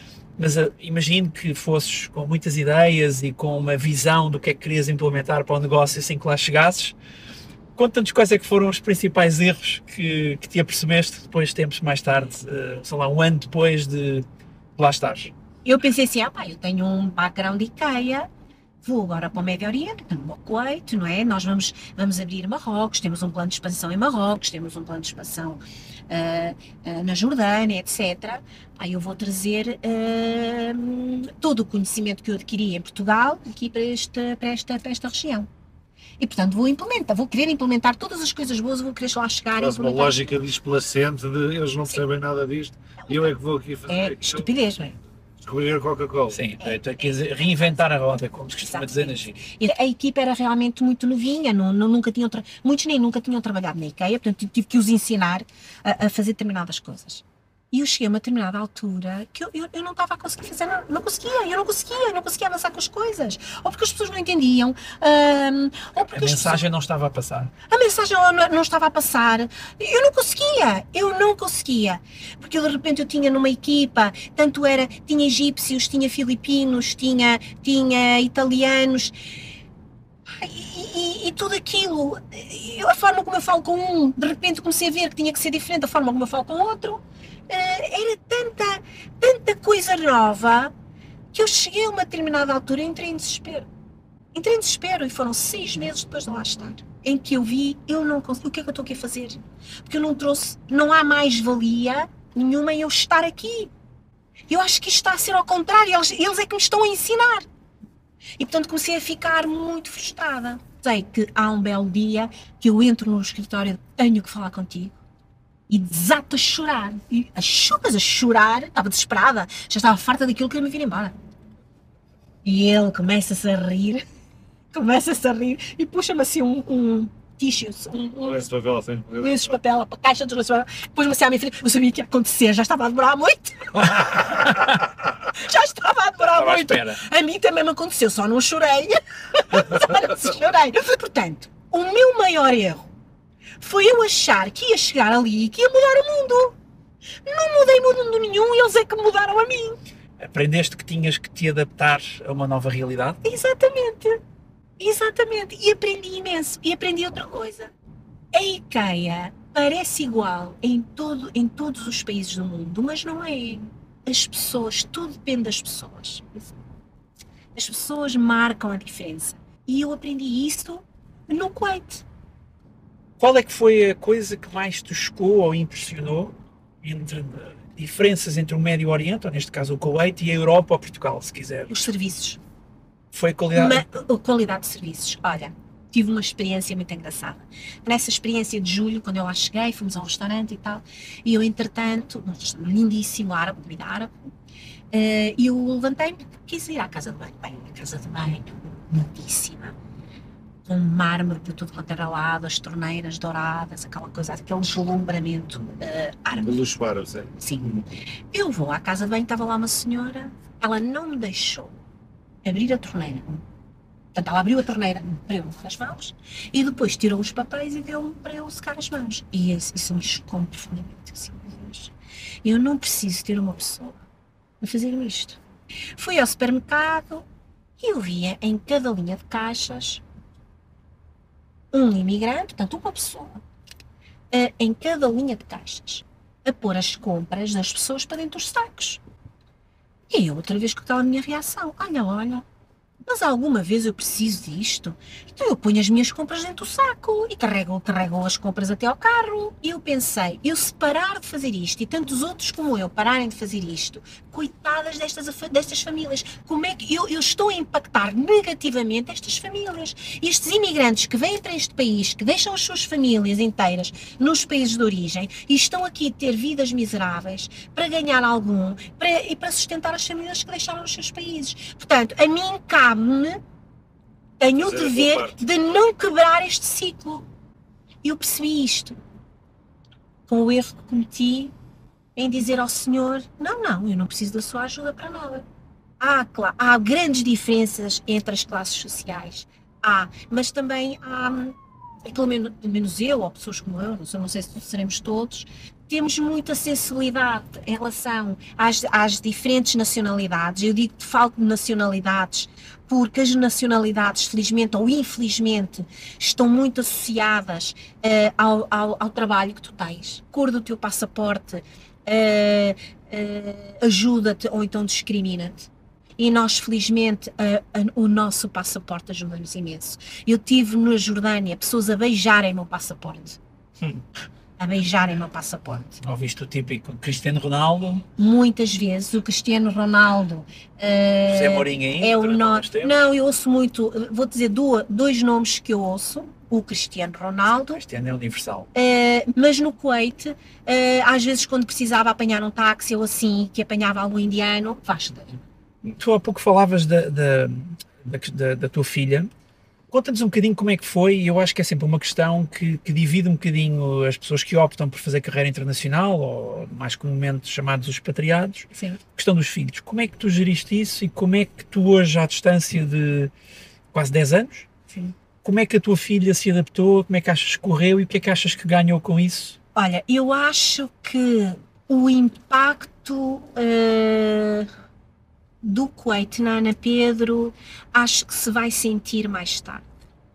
mas eh, imagino que fosses com muitas ideias e com uma visão do que é que querias implementar para o negócio assim que lá chegasses. Conta-nos quais é que foram os principais erros que, que te apercebeste depois, tempos mais tarde, eh, sei lá, um ano depois de lá estares. Eu pensei assim, ah pá, eu tenho um background de IKEA, vou agora para o Médio Oriente, no meu Kuwait, não é? Nós vamos, vamos abrir Marrocos, temos um plano de expansão em Marrocos, temos um plano de expansão ah, na Jordânia, etc. Aí eu vou trazer ah, todo o conhecimento que eu adquiri em Portugal aqui para esta, para esta, para esta região. E portanto vou implementar, vou querer implementar todas as coisas boas, vou querer lá chegar e Faz uma lógica displacente de eles não percebem nada disto e eu é que vou aqui fazer É aquilo. estupidez, não é? Descobrir a Coca-Cola. Sim, tu quis reinventar a roda, como se costuma dizer na. E A equipa era realmente muito novinha, não, não- nunca tinham tra- muitos nem nunca tinham trabalhado na IKEA, portanto tive que os ensinar a, a fazer determinadas coisas. E eu cheguei a uma determinada altura que eu, eu, eu não estava a conseguir fazer nada, não conseguia, eu não conseguia, eu não conseguia avançar com as coisas. Ou porque as pessoas não entendiam, ahm, ou A porque as mensagem não estava a passar. a mensagem não, não estava a passar. Eu não conseguia, eu não conseguia. Porque eu, de repente eu tinha numa equipa, tanto era, tinha egípcios, tinha filipinos, tinha, tinha italianos. E, e- e tudo aquilo, a forma como eu falo com um, de repente comecei a ver que tinha que ser diferente da forma como eu falo com o outro. Eh, Era tanta, tanta coisa nova que eu cheguei a uma determinada altura e entrei em desespero. Entrei em desespero e foram seis meses depois de lá estar, em que eu vi, eu não consigo, o que é que eu estou aqui a fazer? Porque eu não trouxe, não há mais valia nenhuma em eu estar aqui. Eu acho que isto está a ser ao contrário, eles, eles é que me estão a ensinar. E portanto comecei a ficar muito frustrada. Sei que há um belo dia que eu entro no escritório, tenho que falar contigo e desato a chorar. E a choras a chorar, estava desesperada, já estava farta daquilo que ia me vir embora. E ele começa-se a rir, começa-se a rir e puxa-me assim um, um tissues, um, um Esse papel assim. lenços de papel, a caixa de lenços de papel, pôs-me assim à minha frente, eu sabia que ia acontecer, já estava a demorar muito. já estava a demorar Estava muito. espera. A mim também me aconteceu, só não chorei. só não chorei. Portanto, o meu maior erro foi eu achar que ia chegar ali e que ia mudar o mundo. Não mudei mundo nenhum, eles é que mudaram a mim. Aprendeste que tinhas que te adaptar a uma nova realidade? Exatamente. Exatamente. E aprendi imenso. E aprendi outra coisa. A IKEA parece igual em, todo, em todos os países do mundo, mas não é. As pessoas, tudo depende das pessoas. As pessoas marcam a diferença. E eu aprendi isso no Kuwait. Qual é que foi a coisa que mais te chocou ou impressionou entre diferenças entre o Médio Oriente, ou neste caso o Kuwait, e a Europa ou Portugal, se quiser? Os serviços. Foi a qualidade. Ma- a qualidade de serviços. Olha, tive uma experiência muito engraçada. Nessa experiência de julho, quando eu lá cheguei, fomos a um restaurante e tal, e eu, entretanto, um restaurante lindíssimo, árabe, comida árabe, eh, e eu levantei-me quis ir à casa de banho. Bem, a casa de banho, lindíssima, com mármore por tudo quanto era lado, as torneiras douradas, aquela coisa, aquele deslumbramento eh, árabe. De luz para, sim. Sim. Eu vou à casa de banho, estava lá uma senhora, ela não me deixou abrir a torneira. Portanto, ela abriu a torneira para eu as mãos e depois tirou os papéis e deu-me para eu secar as mãos. E isso, me chocou profundamente. Assim. Eu não preciso ter uma pessoa a fazer isto. Fui ao supermercado e eu via em cada linha de caixas um imigrante, portanto, uma pessoa, eh, em cada linha de caixas a pôr as compras das pessoas para dentro dos sacos. E eu outra vez com aquela minha reação. Olha, olha, mas alguma vez eu preciso disto? Então eu ponho as minhas compras dentro do saco e carrego, carrego as compras até ao carro. E eu pensei, eu se parar de fazer isto e tantos outros como eu pararem de fazer isto, coitadas destas, destas famílias, como é que eu, eu estou a impactar negativamente estas famílias? Estes imigrantes que vêm para este país, que deixam as suas famílias inteiras nos países de origem e estão aqui a ter vidas miseráveis para ganhar algum para, e para sustentar as famílias que deixaram os seus países. Portanto, a mim cabe-me, tenho o Fazer tua dever de não quebrar este ciclo. Eu percebi isto com o erro que cometi em dizer ao Senhor: não, não, eu não preciso da sua ajuda para nada. Há, há grandes diferenças entre as classes sociais. Há, mas também há, pelo menos, pelo menos eu, ou pessoas como eu, não sei, não sei se seremos todos, temos muita sensibilidade em relação às, às diferentes nacionalidades. Eu digo que falo de nacionalidades porque as nacionalidades, felizmente ou infelizmente, estão muito associadas eh, ao, ao, ao trabalho que tu tens. Cor do teu passaporte eh, eh, ajuda-te ou então discrimina-te. E nós, felizmente, a- a- o nosso passaporte ajuda-nos imenso. Eu tive na Jordânia pessoas a beijarem o meu passaporte. A beijarem o meu passaporte. Ouviste o típico Cristiano Ronaldo, Muitas vezes o Cristiano Ronaldo eh, José Mourinho ainda, é o durante no... alguns tempos. Não, eu ouço muito, vou dizer duas, dois nomes que eu ouço, o Cristiano Ronaldo, Cristiano é universal. eh, mas no Kuwait, eh, às vezes quando precisava apanhar um táxi ou assim, que apanhava algum indiano, basta. Tu há pouco falavas da, da, da- da tua filha. Conta-nos um bocadinho como é que foi, e eu acho que é sempre uma questão que, que divide um bocadinho as pessoas que optam por fazer carreira internacional, ou mais comumente chamados os expatriados, Sim. questão dos filhos. Como é que tu geriste isso e como é que tu hoje, à distância de quase 10 anos, Sim. como é que a tua filha se adaptou, como é que achas que correu e o que é que achas que ganhou com isso? Olha, eu acho que o impacto eh, do Kuwait na Ana Pedro acho que se vai sentir mais tarde,